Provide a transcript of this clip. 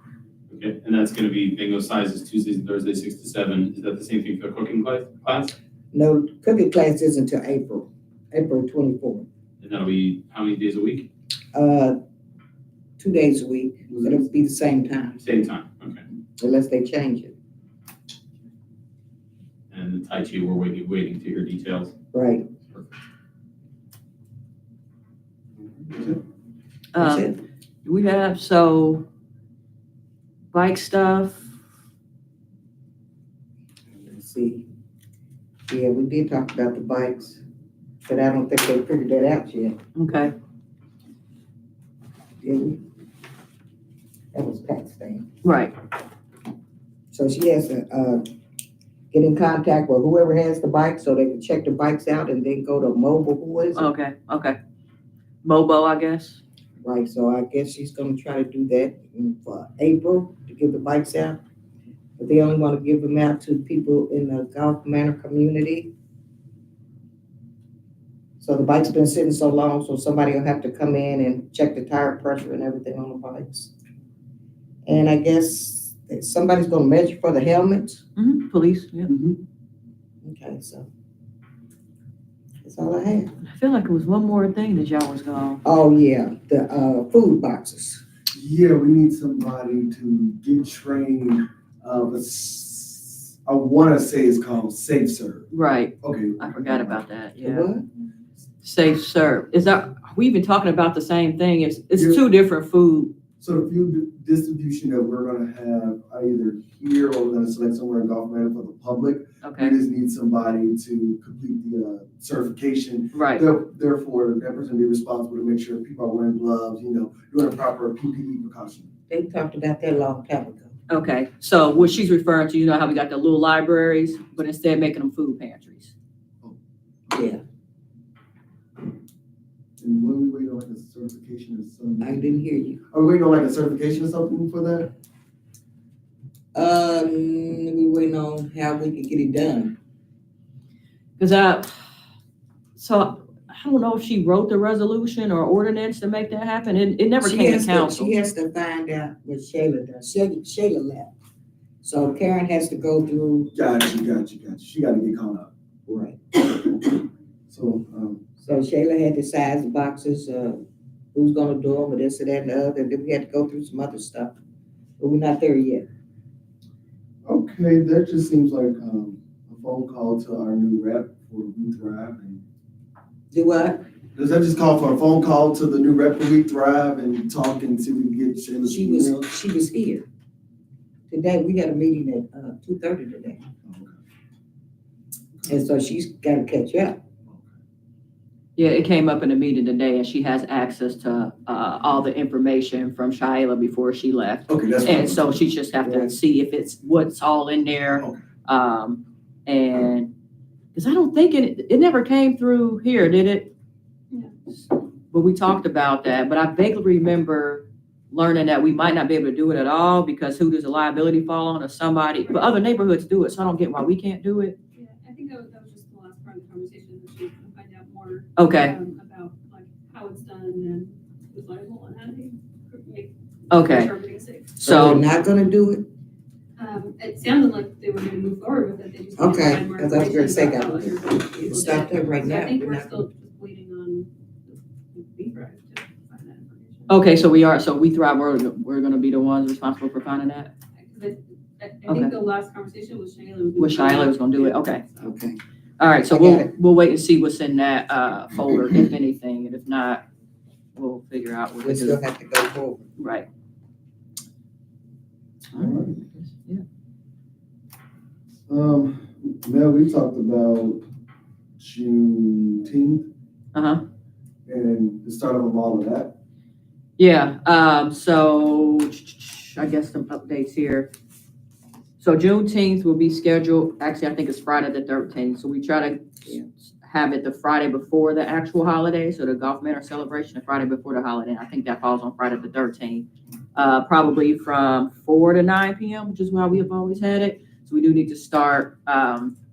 Okay, and that's gonna be bingo sizes Tuesdays and Thursdays, six to seven. Is that the same thing for cooking cla- class? No, cooking class isn't until April, April twenty-fourth, And that'll be how many days a week? uh, two days a week, it'll be the same time, Same time, okay. unless they change it, And the Tai Chi, we're waiting, waiting to hear details. right? That's Um, it. we have, so bike stuff, Let's see. Yeah, we did talk about the bikes, but I don't think they figured that out yet, okay. did we? That was Pat's thing. Right, So she has to, uh, get in contact with whoever has the bike so they can check the bikes out and then go to mobile, who is it? okay, okay. Mobo, I guess. Right, so I guess she's gonna try to do that in- for April to give the bikes out. But they only wanna give them out to people in the Gulf Manor community. So the bike's been sitting so long, so somebody will have to come in and check the tire pressure and everything on the bikes. And I guess that somebody's gonna measure for the helmets. hmm police, yeah. Okay, so. That's all I have. I feel like it was one more thing that y'all was gonna, Oh, yeah, the, uh, food boxes. Yeah, we need somebody to get trained, uh, but s- I wanna say it's called Safe Serve, right, okay. I forgot about that, The yeah. what? Safe serve, is that, are we even talking about the same thing? It's, it's Yeah. two different food, So the food di- distribution that we're gonna have either here or we're gonna select somewhere in Gulf Meadow for the public, we okay, just need somebody to complete the, uh, certification. right, There- Therefore, that person be responsible to make sure people are wearing gloves, you know, doing proper PPE precaution. They talked about that a long time ago. okay. So what she's referring to, you know how we got the little libraries, but instead making them food pantries. Yeah, And when we wait on like a certification or something, I didn't hear you. are we waiting on like a certification or something for that? Um, we waiting on how we can get it done. Cause I, so I don't know if she wrote the resolution or ordinance to make that happen. It, it never She came has to to- council. She has to find out what Shayla does. Shayla, Shayla left. So Karen has to go through, Gotcha, gotcha, gotcha. She gotta get caught up. right. So, um, So Shayla had to size the boxes, uh, who's gonna do them, and this and that and the other, and then we had to go through some other stuff. But we're not there yet. okay, that just seems like, um, a phone call to our new rep for We Thrive. and- Do what? Does that just call for a phone call to the new rep for We Thrive and talk and see if we can get Shayla's She was, email? she was here. Today, we had a meeting at, uh, two thirty today, and so she's gotta catch up. Yeah, it came up in a meeting today and she has access to, uh, all the information from Shayla before she left. Okay, that's. And so she just have to Right. see if it's, what's all in there. Okay. Um, and, cause I don't think it, it never came through here, did it? But we talked about that, but I vaguely remember learning that we might not be able to do it at all because who does the liability fall on or somebody? But other neighborhoods do it, so I don't get why we can't do it. Yeah, I think that was, that was just the last part of the conversation, that she's gonna find out more. Okay, um, About like how it's done and who's liable and how they make. okay, Sure everything's safe. We're so, not gonna do it, Um, it sounded like they were gonna move forward with it, they just. need to Okay, find more 'cause I was gonna say that. information about how other people stop did it. that right So now. I think We're we're not- still just waiting on the B drive to find that information. okay, so we are, so we thrive, we're, we're gonna be the ones responsible for finding that? Because I, I Okay. think the last conversation was Shayla. was gonna With find Shayla out. was gonna do it, okay. So- okay. All right, so I got we'll, we'll wait and see what's in that, uh, folder, if anything, and if not, we'll figure out what We to still do, have to go forward. right? Alright. Yeah. Um, now we talked about Juneteenth Uh-huh, and the start of all of that. yeah, um, so, I guess some updates here. So Juneteenth will be scheduled, actually, I think it's Friday the thirteenth, so we try to Yeah. have it the Friday before the actual holiday, so the Gulf Manor celebration, the Friday before the holiday, and I think that falls on Friday the thirteenth. Uh, probably from four to nine PM, which is why we have always had it, so we do need to start, um,